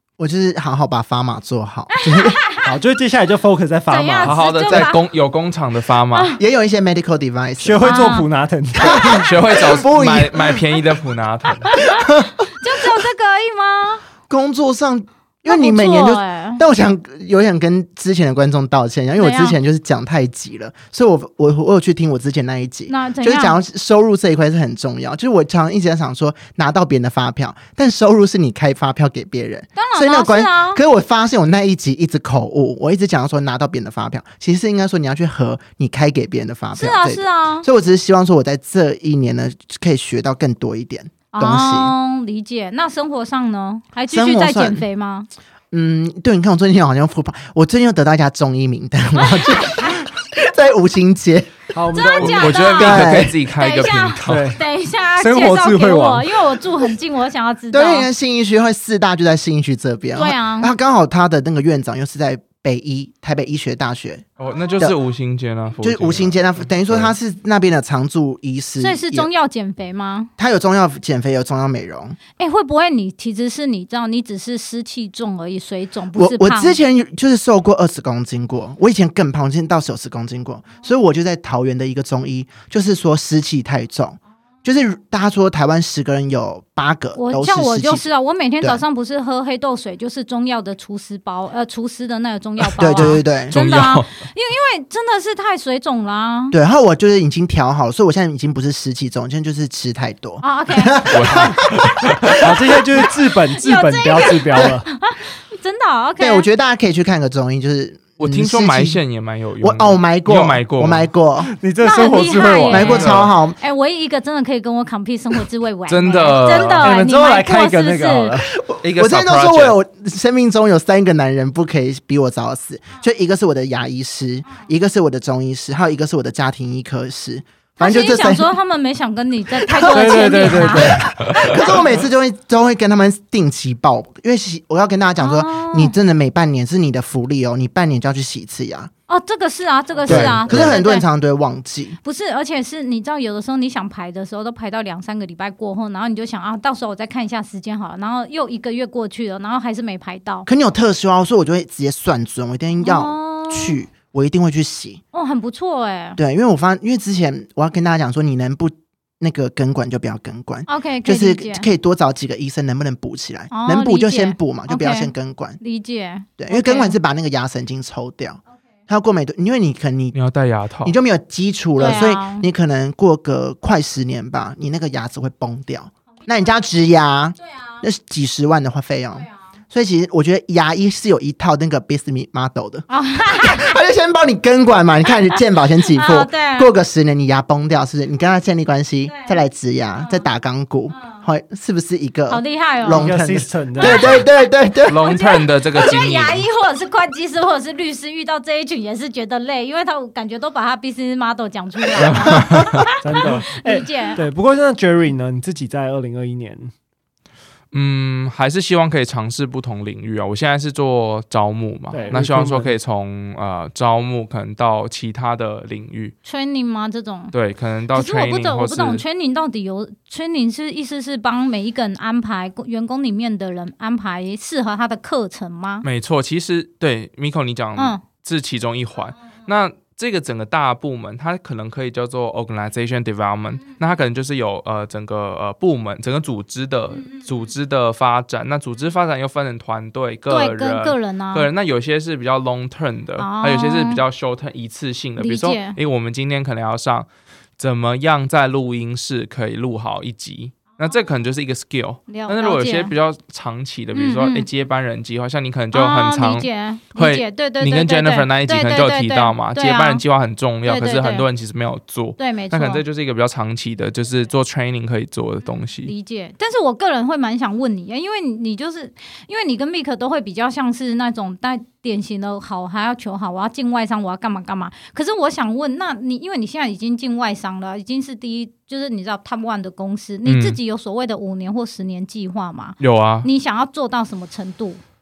我就是好好把砝码 做好，好，就是接下来就 focus 在砝怎样码，好好的就在把工有工厂的 发嘛，也有一些 medical device。学会做普拿疼。 学会 不找一买买便宜的普拿疼。就只有这个而已吗？工作上，因为你每年那不就错 欸但我想有点跟之前的观众道歉，因为我怎样之前就是讲太急了，所以我我我有去听我之前那一集，那怎就是样讲到收入这一块是很重要。就是我常常一直在想说拿到别人的发票，但收入是你开发票给别人，当所以然那啦，个关是啊可，是我发现我那一集一直口误，我一直讲说拿到别人的发票，其实是应该说你要去核你开给别人的发是票。啊，这一是点啊，所以我只是希望说我在这一年呢可以学到更多一点。东西哦，理解。那生活上呢？还继生续活在上减肥 吗？嗯，对，你看我最近好像复胖，我最近又得到一家中医名单，我要去在五星街。好，我们真的假的我觉得 Vic 可以自己开一个等频一下道。对。等一下，生活介绍智给慧我，王因为我住很近，我想要知道对，。因为信义区会四大就在信义区这 边，对 啊然后刚好他的那个院长又是在北医台北医学大学，哦，那就是无形间啊，就是无形间。间那等于说他是那边的常驻医师，所以是中也药减肥吗？他有中药减肥，有中药美容。哎，会不会你其实是你知道，你只是湿气重而已，水肿不我是我胖之前有就是瘦过二十公斤过，我以前更胖，我现在到九十公斤哦过，所以我就在桃园的一个中医，就是说湿气太重，就是大家说台湾十个人有八个我都像我湿气就是啊，我每天对早上不是喝黑豆水，就是中药的厨师包，呃，厨师的那个中药包、啊。对对对对中真的啊药，对，真的是太水肿啦、对，然后我就是已经调好了，所以我现在已经不是湿气重，我现在就是吃太多。啊。OK， 好，这些就是治 本治本，不要治标了。真的啊 OK。对，我觉得大家可以去看个中医，就是我嗯听说湿气埋线也蛮有用我的。哦，我埋你过，有埋过吗我埋过，你这生活智慧那很厉害耶王，埋过真的超好。哎、唯一一个真的可以跟我 compete 生活智慧玩、真的哎真的、哎你们之后玩来过开一个是不那是个好了，一个我之 sub 前都说我 project 有生命中有三个男人不可以比我早死，嗯就一个是我的牙医师，一个是我的中医师，还有一个是我的家庭医科师。他反心正就里这想三，说，他们没想跟你在太多的牵对对对连对啊。可是我每次就会都会跟他们定期报，因为洗我要跟大家讲说，哦你真的每半年是你的福利哦，你半年就要去洗一次牙。哦，这个是啊，这个是对啊。可对是很多人对对常常都会忘记。不是，而且是你知道，有的时候你想排的时候，都排到两三个礼拜过后，然后你就想啊，到时候我再看一下时间好了，然后又一个月过去了，然后还是没排到。可你有特休啊，所以我就会直接算准，我一定要哦去，我一定会去洗。哦，很不错哎、对，因为我发，因为之前我要跟大家讲说，你能不那个根管就不要根管。 OK，可哦就以是理解可以多找几个医生，能不能补起来？哦能补就理解先补嘛，就不要 OK 先根管。理解。对，因为 OK 根管是把那个牙神经抽掉。他过没多，因为你可能你你要戴牙套你，就没有基础了，对啊所以你可能过个快十年吧，你那个牙齿会崩掉。哦那你这样植牙，对啊，那是几十万的话费用。啊，所以其实我觉得牙医是有一套那个 business model 的，哦，他就先帮你根管嘛，你看你健保先给付 啊，对过个十年你牙崩掉，是不是？你跟他建立关系，对嗯再来植牙，再打钢骨，好，是不是一好个？厉害哦！龙一个腾的 system 的，对对对对对， long term 的这个我觉得经营，牙医或者是会计师或者是律师遇到这一群也是觉得累，因为他感觉都把他 business model 讲出来 了，真的。哎理，解。对。不过那 Jerry 呢？你自己在二零二一年，嗯，还是希望可以尝试不同领域啊。我现在是做招募嘛对，那希望说 recruitment 可以从呃招募可能到其他的领域， training 吗？这种？对，可能到可是我不 training 懂，或我不懂是 training 到底有 training 是意思是帮每一个人安排员工里面的人安排适合他的课程吗？没错。其实对 Miko 你讲嗯是其中一环，那。这个整个大部门，它可能可以叫做 organization 嗯 development，那它可能就是有呃整个呃部门、整个组织的嗯组织的发展。那组织发展又分成团队、个对，人、跟个人啊，个人，那有些是比较 long term 的，哦还有些是比较 short term 一次性的。比如说，理解诶、我们今天可能要上怎么样在录音室可以录好一集，那这可能就是一个 skill。哦了但是如果有些了比解较长期的，比如说嗯诶、嗯接班人计划，像你可能就很哦长理，解会理解，对对对，你跟对对 Jennifer 那一集对可能对就有对提对到嘛，对接班啊人计划很重要，对可对是很对多人其实没有做。对，没错，那可能这就是一个比较长期的，就是做 training 可以做的东西。理解，但是我个人会蛮想问你，啊因为你你就是因为你跟 Mik 都会比较像是那种带典型的好，还要求好，我要进外商，我要干嘛干嘛。可是我想问，那你因为你现在已经进外商了，已经是第一，就是你知道 Top One 的公司，嗯你自己有所谓的五年或十年计划吗？有啊，你想要做到什么程度？